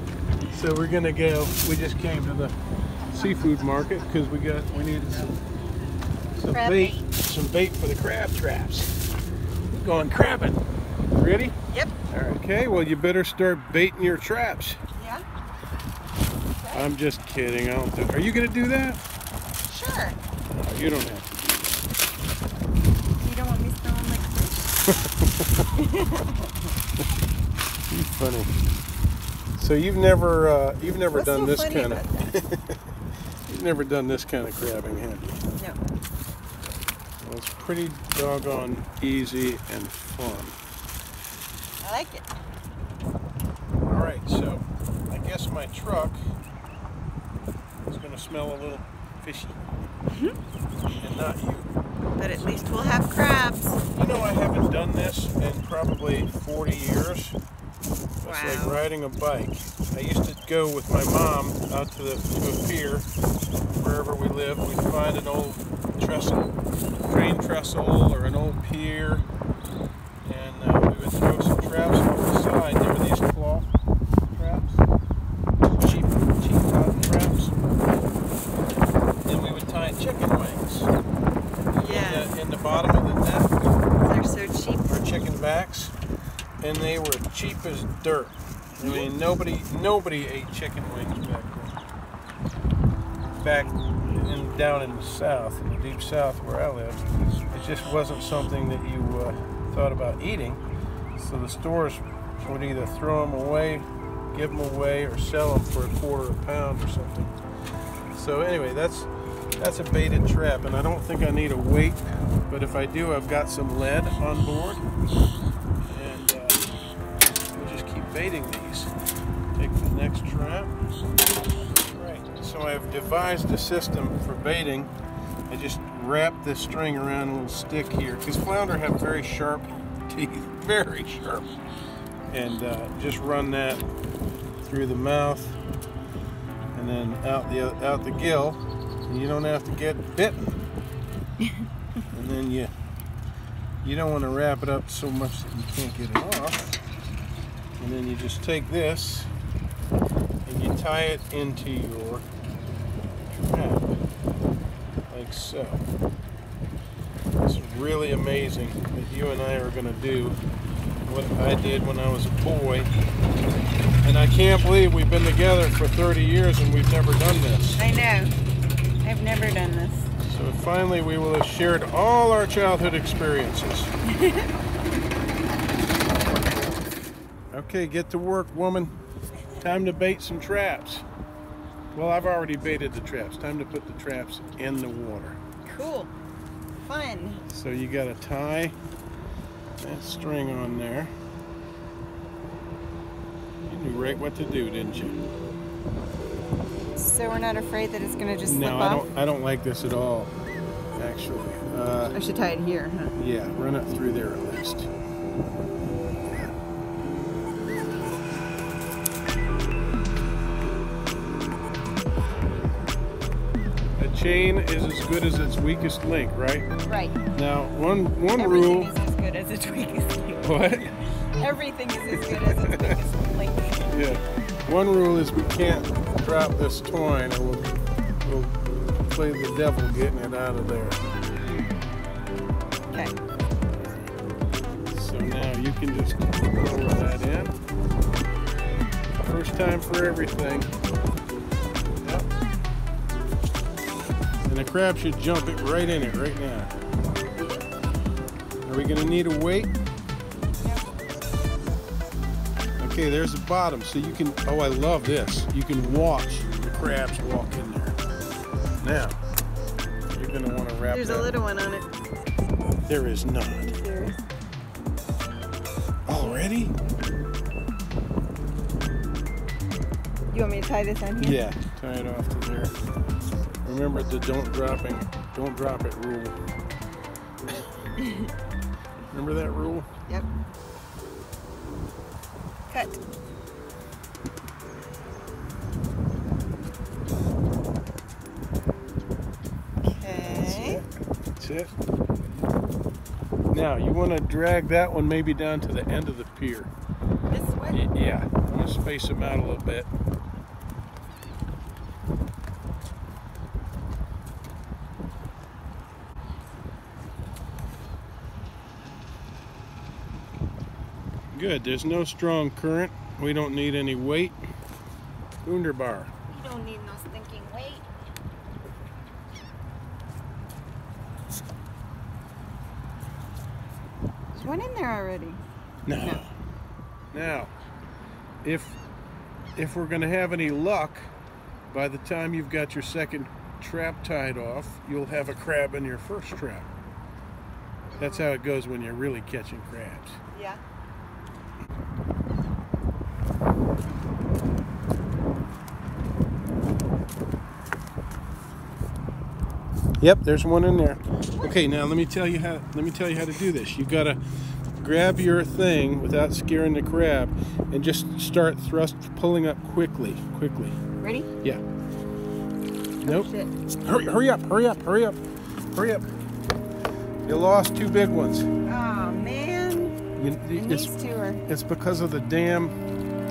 so we're gonna go. We just came to the seafood market because we got we needed some some Crab bait, bait. some bait for the crab traps. We're going crabbing. Ready? Yep. Right. Okay. Well, you better start baiting your traps. Yeah. I'm just kidding. I don't. Do, are you gonna do that? Sure. No, you don't have to. You funny. So you've never uh, you've never What's done so this kind of you've never done this kind of crabbing, have you? No. Well, it's pretty doggone easy and fun. I like it. All right, so I guess my truck is going to smell a little fishy, and not you. But at least we'll have crabs. You know, I haven't done this in probably 40 years. It's like riding a bike. I used to go with my mom out to the to a pier, wherever we live. We'd find an old trestle, train trestle, or an old pier, and uh, we would throw some traps over the side. There were these claw traps, cheap, cheap cotton traps. Then we would tie chicken wings Yeah. in, the, in the bottom of the net They're so cheap. or chicken backs, and they were cheap as dirt. I mean, nobody nobody ate chicken wings back then. Back in, down in the south, in the deep south where I lived, it just wasn't something that you uh, thought about eating. So the stores would either throw them away, give them away, or sell them for a quarter of a pound or something. So anyway, that's that's a baited trap, and I don't think I need a weight, but if I do, I've got some lead on board, and uh, we'll just keep baiting these. Take the next trap. Right. So I've devised a system for baiting. I just wrap this string around a little stick here, because flounder have very sharp teeth, very sharp, and uh, just run that through the mouth and then out the out the gill. And you don't have to get bitten. and then you you don't want to wrap it up so much that you can't get it off. And then you just take this and you tie it into your trap like so. It's really amazing that you and I are going to do what I did when I was a boy. And I can't believe we've been together for 30 years and we've never done this. I know. I've never done this. So finally we will have shared all our childhood experiences. okay, get to work, woman. Time to bait some traps. Well, I've already baited the traps. Time to put the traps in the water. Cool. Fun. So you got to tie that string on there. You knew right what to do, didn't you? So we're not afraid that it's gonna just slip No, I off? don't. I don't like this at all. Actually, uh, I should tie it here, huh? yeah, run it through there at least. Chain is as good as its weakest link, right? Right. Now, one one Everything rule. is as good as its weakest link. What? Everything is as good as its weakest link. Yeah. One rule is we can't drop this twine, or we'll, we'll play the devil getting it out of there. Okay. So now you can just roll that in. First time for everything. And the crab should jump it right in it right now. Are we gonna need a weight? Okay, there's the bottom. So you can, oh, I love this. You can watch the crabs walk in there. Now, you're gonna wanna wrap There's a little one on it. There is not. There is. Already? You want me to tie this on here? Yeah, tie it off to there. Remember the don't dropping, don't drop it rule. Remember that rule? Yep. Cut. Okay. That's it. Now you want to drag that one maybe down to the end of the pier. This way? Yeah, I'm gonna space them out a little bit. Good, there's no strong current. We don't need any weight. Wunderbar. You don't need no stinking weight. There's one in there already. No. No. Now, if if we're going to have any luck, by the time you've got your second trap tied off, you'll have a crab in your first trap. That's how it goes when you're really catching crabs. Yeah. Yep, there's one in there. Okay, now let me tell you how let me tell you how to do this. You got to grab your thing without scaring the crab and just start thrust pulling up quickly, quickly. Ready? Yeah. Oh, nope. Shit. Hurry, hurry up, hurry up, hurry up, hurry up. You lost two big ones. Oh man. You, it's, these two are. it's because of the damn